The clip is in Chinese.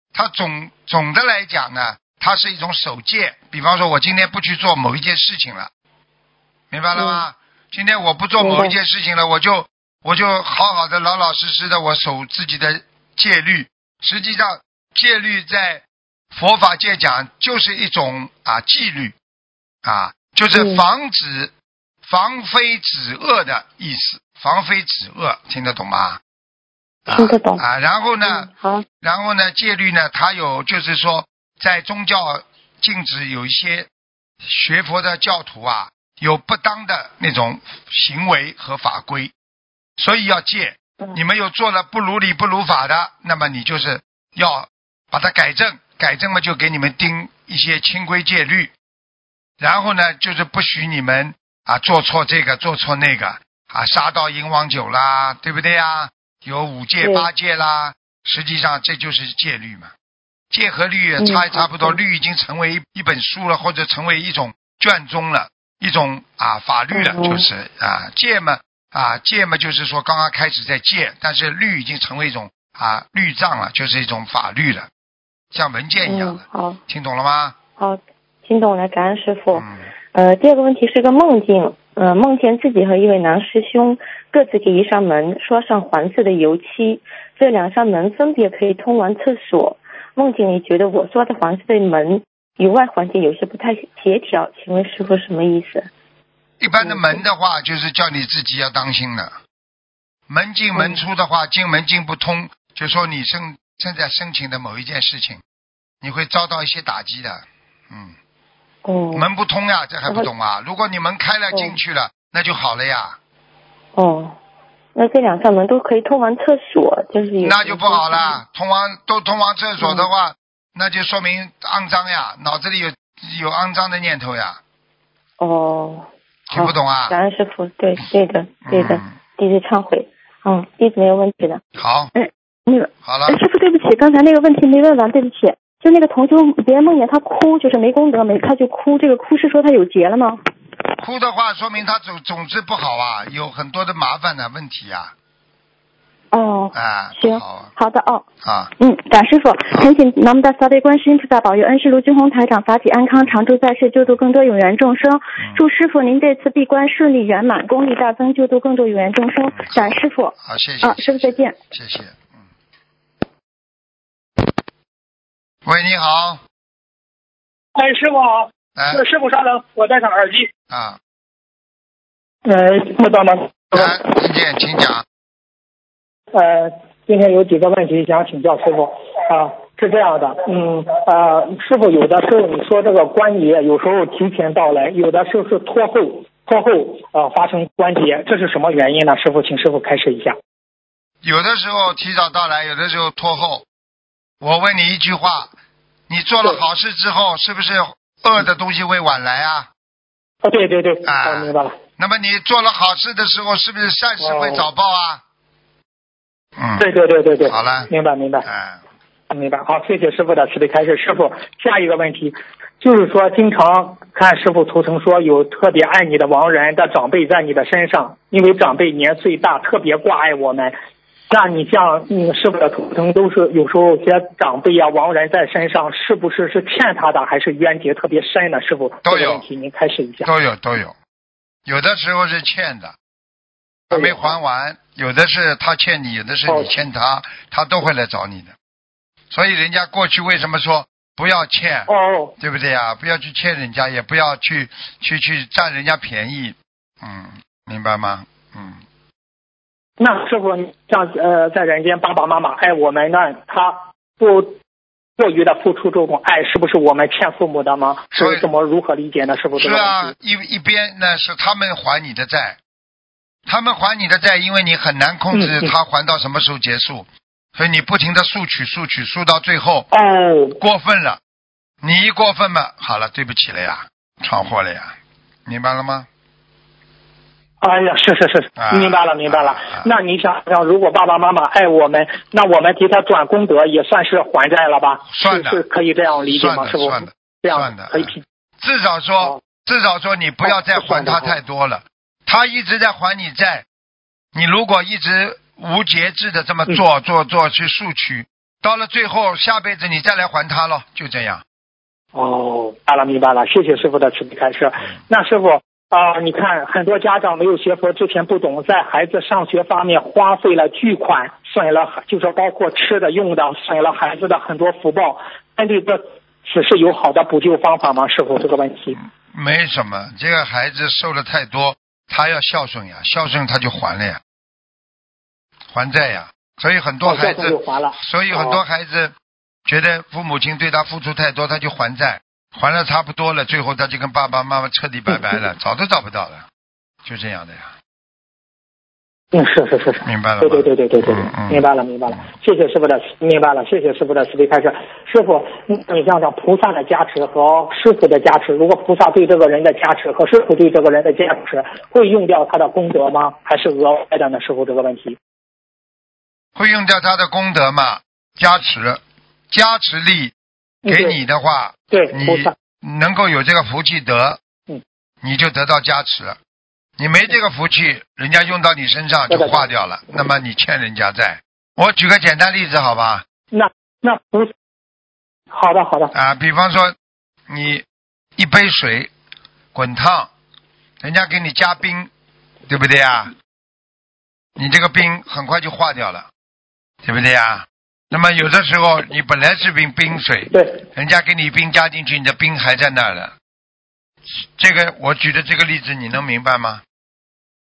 它总总的来讲呢，它是一种守戒。比方说，我今天不去做某一件事情了，明白了吗？今天我不做某一件事情了，我就我就好好的老老实实的我守自己的戒律。实际上，戒律在佛法界讲就是一种啊纪律啊，就是嗯防止、防非止恶的意思，防非止恶，听得懂吗？啊听得懂啊，然后呢？嗯，好，然后呢，戒律呢，它有就是说，在宗教禁止有一些学佛的教徒啊，有不当的那种行为和法规，所以要戒。嗯你们有做了不如理不如法的，那么你就是要把它改正，改正嘛就给你们定一些清规戒律，然后呢，就是不许你们啊做错这个做错那个啊，杀到淫王酒啦，对不对呀？有五戒八戒啦，实际上这就是戒律嘛。戒和律也差差不多，律已经成为一一本书了，或者成为一种卷宗了，一种啊法律了，嗯就是啊戒嘛啊戒嘛，就是说刚刚开始在戒，但是律已经成为一种啊律藏了，就是一种法律了，像文件一样的，，嗯好，听懂了吗？好，听懂了，感恩师傅。嗯，呃，第二个问题是个梦境，呃，梦见自己和一位男师兄各自给一扇门刷上黄色的油漆，这两扇门分别可以通往厕所。梦境里觉得我说的房子的门与外环境有些不太协调，请问师傅什么意思？一般的门的话，就是叫你自己要当心了。门进门出的话，进门进不通，就说你正正在申请的某一件事情，你会遭到一些打击的。嗯，哦门不通呀，这还不懂啊？如果你门开了哦进去了，那就好了呀，哦，那这两扇门都可以通往厕所，就是那就不好了。通往都通往厕所的话，那就说明肮脏呀，脑子里有有肮脏的念头呀，哦，听不懂啊？感恩师傅，对对的对的，嗯弟子忏悔。嗯，弟子没有问题的。好，那个好了呃，师傅，对不起，刚才那个问题没问完，对不起。就那个同修，别人梦见他哭，就是没功德，没他就哭，这个哭是说他有劫了吗？哭的话，说明他总总之不好啊，有很多的麻烦的问题呀、哦，啊，行好的哦，啊，嗯，感师傅，恳请南无大慈大悲观世音菩萨保佑恩师卢军红台长法体安康，常驻在世，救度更多有缘众生。祝师傅您这次闭关顺利圆满，功力大增，救度更多有缘众生。感师傅好，谢谢。啊，师傅再见。谢谢。嗯。喂，你好，哎，师傅好，师傅稍等，我戴上耳机。啊，呃，听得到吗？来，听见，请讲。呃，今天有几个问题想请教师傅啊，是这样的，嗯呃，师傅有的时候你说这个关节有时候提前到来，有的时候是拖后，拖后呃发生关节，这是什么原因呢？师傅，请师傅开始一下。有的时候提早到来，有的时候拖后。我问你一句话，你做了好事之后，是不是恶的东西会晚来啊？哦，对对对，啊我明白了。那么你做了好事的时候，是不是善事会早报啊？嗯，对对对对对，好了，明白明白。嗯，明白，好，谢谢师傅的慈悲开示。师傅，下一个问题就是说，经常看师傅图腾说有特别爱你的亡人的长辈在你的身上，因为长辈年岁大，特别挂爱我们。那你像嗯师傅的图腾都是有时候有些长辈啊、亡人在身上，是不是是欠他的，还是冤结特别深呢？师傅，都有这个问题您开始一下。都有都有，有的时候是欠的，还没还完；有的是他欠你，有的是你欠他，他都会来找你的。所以人家过去为什么说不要欠，哦，对不对呀？不要去欠人家，也不要去去去占人家便宜，嗯，明白吗？嗯，那师傅，你像呃，在人间爸爸妈妈爱我们，那他不过于的付出这种爱，是不是我们欠父母的吗？是怎么如何理解呢？是不是是啊。，一一边呢是他们还你的债，他们还你的债，因为你很难控制他还到什么时候结束，所以你不停的索取索取，索到最后哦，过分了，你一过分嘛，好了，对不起了呀，闯祸了呀，明白了吗？哎呀，是是是啊，明白了明白了。啊那你想想，如果爸爸妈妈爱我们，那我们给他转功德，也算是还债了吧？算的是是可以这样理解吗？算的师傅算的，这样算的可以批。至少说，哦至少说你不要再还他太多了，他一直在还你债，你如果一直无节制的这么做、嗯做做去索取，到了最后下辈子你再来还他了，就这样。哦，明白了明白了，谢谢师傅的慈悲开示。那师傅啊、你看很多家长没有学佛之前不懂，在孩子上学方面花费了巨款，损了就说包括吃的用的，损了孩子的很多福报。针对这此事有好的补救方法吗？师傅这个问题。没什么，这个孩子受了太多，他要孝顺呀，孝顺他就还了呀，还债呀。所以很多哦孩子所以很多哦孩子觉得父母亲对他付出太多，他就还债，还了差不多了，最后他就跟爸爸妈妈彻底拜拜了，找都找不到了，就这样的呀，嗯，是是是是，明白了？对对对对对对对，嗯嗯明白了明白了，谢谢师傅的明白了，谢谢师傅的慈悲开示。师傅，你你想想菩萨的加持和师傅的加持，如果菩萨对这个人的加持和师傅对这个人的加持，会用掉他的功德吗？还是额外的呢？师傅这个问题。会用掉他的功德吗？加持，加持力给你的话，对你，能够有这个福气得，嗯你就得到加持。你没这个福气，人家用到你身上就化掉了，那么你欠人家债。我举个简单例子好吧？那那菩萨，好的好的，啊，比方说你一杯水滚烫，人家给你加冰，对不对呀？你这个冰很快就化掉了，对不对呀？那么有的时候你本来是瓶冰水，对，人家给你冰加进去，你的冰还在那儿的。这个我举的这个例子你能明白吗？